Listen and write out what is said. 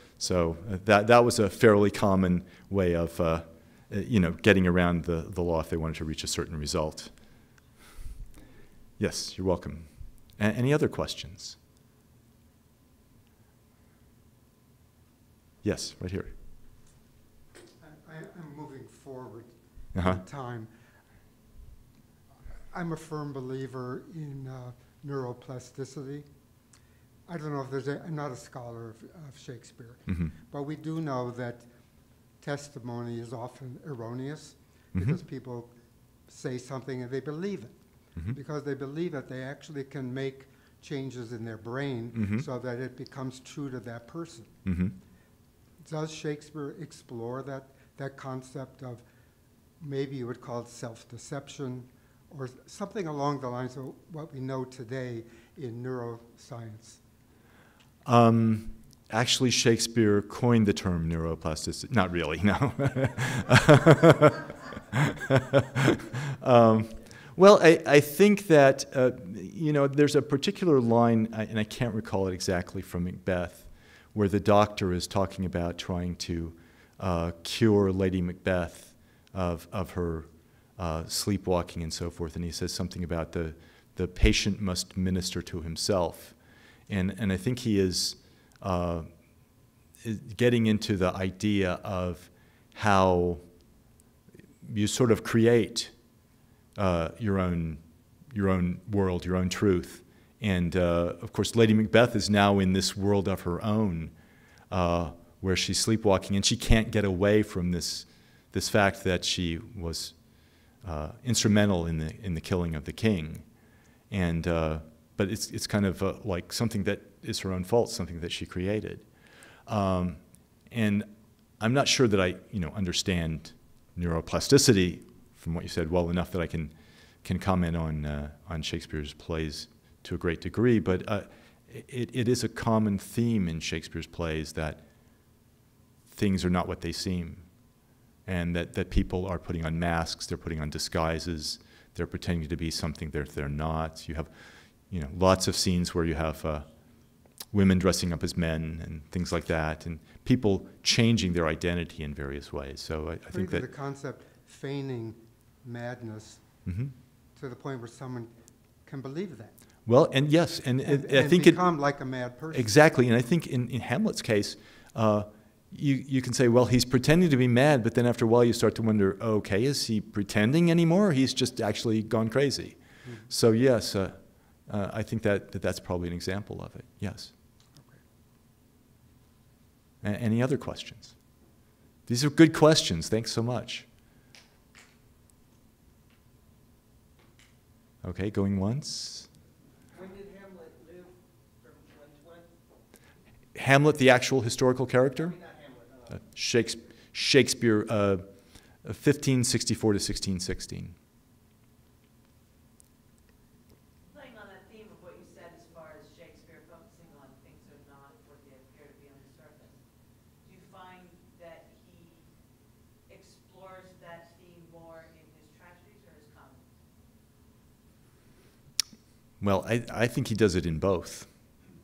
So uh, that, that was a fairly common way of uh, you know, getting around the, the law if they wanted to reach a certain result. Yes, you're welcome. A any other questions? Yes, right here. I, am moving forward uh -huh. in uh-huh. time. I'm a firm believer in uh, neuroplasticity. I don't know if there's a, I'm not a scholar of, of Shakespeare, Mhm. but we do know that testimony is often erroneous Mhm. because people say something and they believe it. Mhm. Because they believe it, they actually can make changes in their brain Mhm. so that it becomes true to that person. hmm Does Shakespeare explore that, that concept of maybe you would call it self-deception or something along the lines of what we know today in neuroscience? Um, actually, Shakespeare coined the term neuroplasticity. Not really, no. um, well, I, I think that, uh, you know, there's a particular line, and I can't recall it exactly from Macbeth, where the doctor is talking about trying to uh, cure Lady Macbeth of, of her uh, sleepwalking and so forth. And he says something about the, the patient must minister to himself. And, and I think he is, uh, getting into the idea of how you sort of create uh, your own your own world, your own truth. And uh, of course, Lady Macbeth is now in this world of her own, uh, where she's sleepwalking, and she can't get away from this this fact that she was uh, instrumental in the in the killing of the king. And uh, but it's it's kind of uh, like something that is her own fault, something that she created. Um, and I'm not sure that I you know understand neuroplasticity from what you said well enough that I can can comment on uh, on Shakespeare's plays to a great degree, but uh, it, it is a common theme in Shakespeare's plays that things are not what they seem, and that, that people are putting on masks, they're putting on disguises, they're pretending to be something that they're not. You have, you know, lots of scenes where you have uh, women dressing up as men and things like that, and people changing their identity in various ways. So I, I think that. the concept feigning madness Mhm. to the point where someone can believe that. Well, and yes, and, And, it, I and think it become like a mad person. exactly, and I think in, in Hamlet's case, uh, you you can say, well, he's pretending to be mad, but then after a while, you start to wonder, okay, is he pretending anymore? Or he's just actually gone crazy. Mhm. So yes, uh, uh, I think that, that that's probably an example of it. Yes. A- any other questions? These are good questions. Thanks so much. Okay, going once. When did Hamlet live from to? Hamlet, the actual historical character? I mean, not Hamlet, uh, Uh, Shakespeare, uh, 1564 to 1616. Playing on that theme of what you said as far as Shakespeare focusing on things are not what they appear to be on the surface, do you find that he explores that theme more in his tragedies or his comedies? Well, I, I think he does it in both.